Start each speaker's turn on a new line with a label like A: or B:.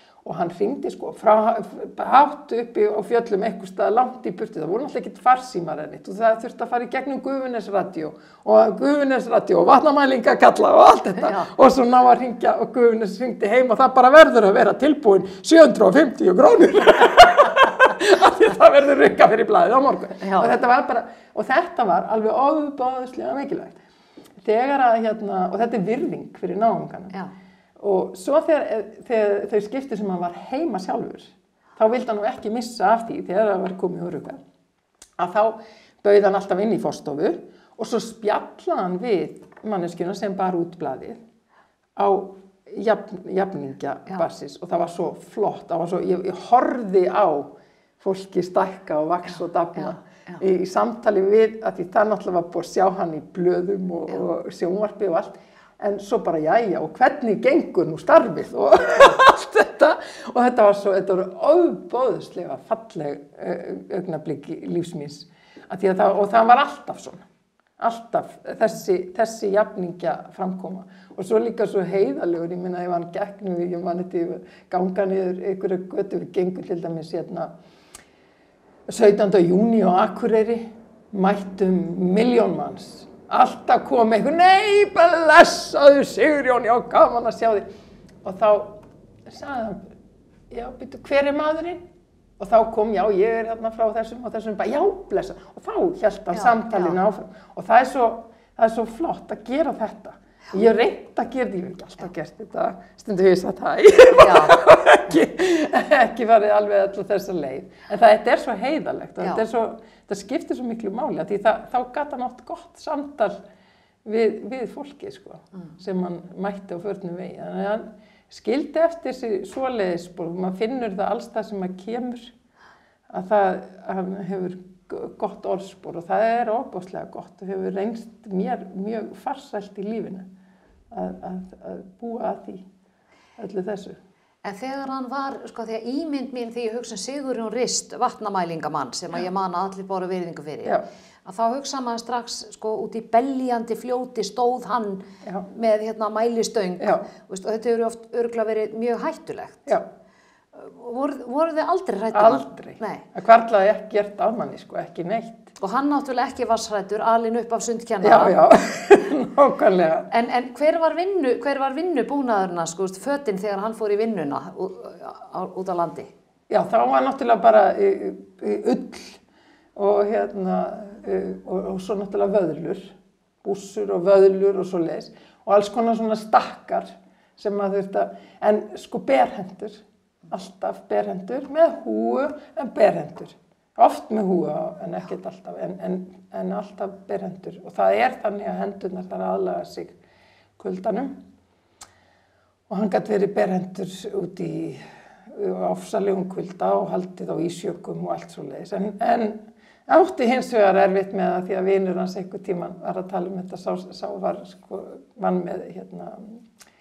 A: og hann ringdi sko frá hátt uppi á fjöllum eitthvað stað langt í burti, það voru náttúrulega ekkert farsímar ennitt og það þurfti að fara í gegnum Gufunesradio og Gufunesradio og vatnamælinga kalla og allt þetta.
B: Já.
A: og svo ná að ringja og Gufunes ringdi heim og það bara verður að vera tilbúin 750 krónur. Af því að það verður rykka fyrir blaðið á morgun. Og þetta var bara, og þetta var alveg ofubáðslega mikilvægt. Þegar að hérna, og þetta er virðing fyrir náungana
B: Já,
A: og svo þegar, þegar þau skipti sem hann var heima sjálfur þá vildi hann ekki missa af því þegar það var komið úr ykkur að þá bauð hann alltaf inn í fórstofu og svo spjalla hann við manneskjuna sem bar út blaðið á jafn, jafningja basis og það var svo flott, var svo, ég, ég horfði á fólki stækka og vaks og dafna. Í, í samtali við að því það náttúrulega var búið að sjá hann í blöðum og, og sjónvarpi og allt en svo bara jæja og hvernig gengur nú starfið? Og allt þetta. Og þetta var svo, þetta voru óbóðslega falleg augnablík í að það, og það var alltaf svona. Alltaf þessi, þessi jafningja framkoma. Og svo líka svo heiðalegur, ég minna ef hann gegnum ég man þetta ganga niður einhverju götu við gengum til dæmis hérna 17. júni á Akureyri mættum miljón manns alltaf kom einhver, nei, blessaðu Sigurjón, já, gaman að sjá þig. Og þá sagði hann já, byrju, hver er maðurinn? og þá kom, já, ég er hérna frá þessum og þessum, bara, já, blessa og þá held hann
B: já.
A: áfram. Og það er, svo, það er svo flott að gera þetta. Ég reynd að gera, ég hef ekki alltaf gert þetta. Stundu hefur ég sagt hæ ekki, ekki farið alveg allir þessa leið. En það þetta er svo heiðalegt og þetta, er svo, þetta skiptir svo miklu máli því það, þá gata nátt gott samtal við, við fólki sko, sem hann mætti á förnum vegi. Þannig að hann skildi eftir sig svoleiðis og maður finnur það alls það sem að kemur að það að hefur gott orðspor og það er óbáslega gott og hefur reynst mér mjög farsælt í lífinu að, að, að búa að því öllu þessu.
B: En þegar hann var, sko, að ímynd mín því ég hugsa um Sigurjón Rist, vatnamælingamann sem að ég man að allir bóru virðingu fyrir,
A: Já.
B: að þá hugsa maður strax, sko, út í belljandi fljóti stóð hann
A: Já.
B: með hérna mælistöng veist, og þetta eru oft örgla verið mjög hættulegt.
A: Já.
B: Voru, voru þið aldrei hrættum?
A: Aldrei.
B: Nei.
A: Það kvarlaði ekki gert af manni, sko, ekki neitt.
B: Og hann náttúrulega ekki var srættur, alin upp af
A: Já,
B: sundkennara.
A: já, nákvæmlega.
B: En, en hver var vinnu, hver var vinnu búnaðurna, sko, veist, fötin þegar hann fór í vinnuna út, á, landi?
A: Já, þá var náttúrulega bara í, í ull og hérna, uh, og, og svo náttúrulega vöðlur, bússur og vöðlur og svo leiðis og alls konar svona stakkar sem að að, en sko berhendur, alltaf berhendur með húu en berhendur. Oft með húu á, en ekkert alltaf, en, en, en alltaf berhendur og það er þannig að hendurnar þar aðlaga sig kuldanum. Og hann gæti verið berhendur út í áfsalegum kulda og haldið á ísjökum og allt svo leiðis. En, en átti hins vegar erfitt með það því að vinur hans einhver tíman var að tala um þetta, sá, sá var sko, vann með hérna,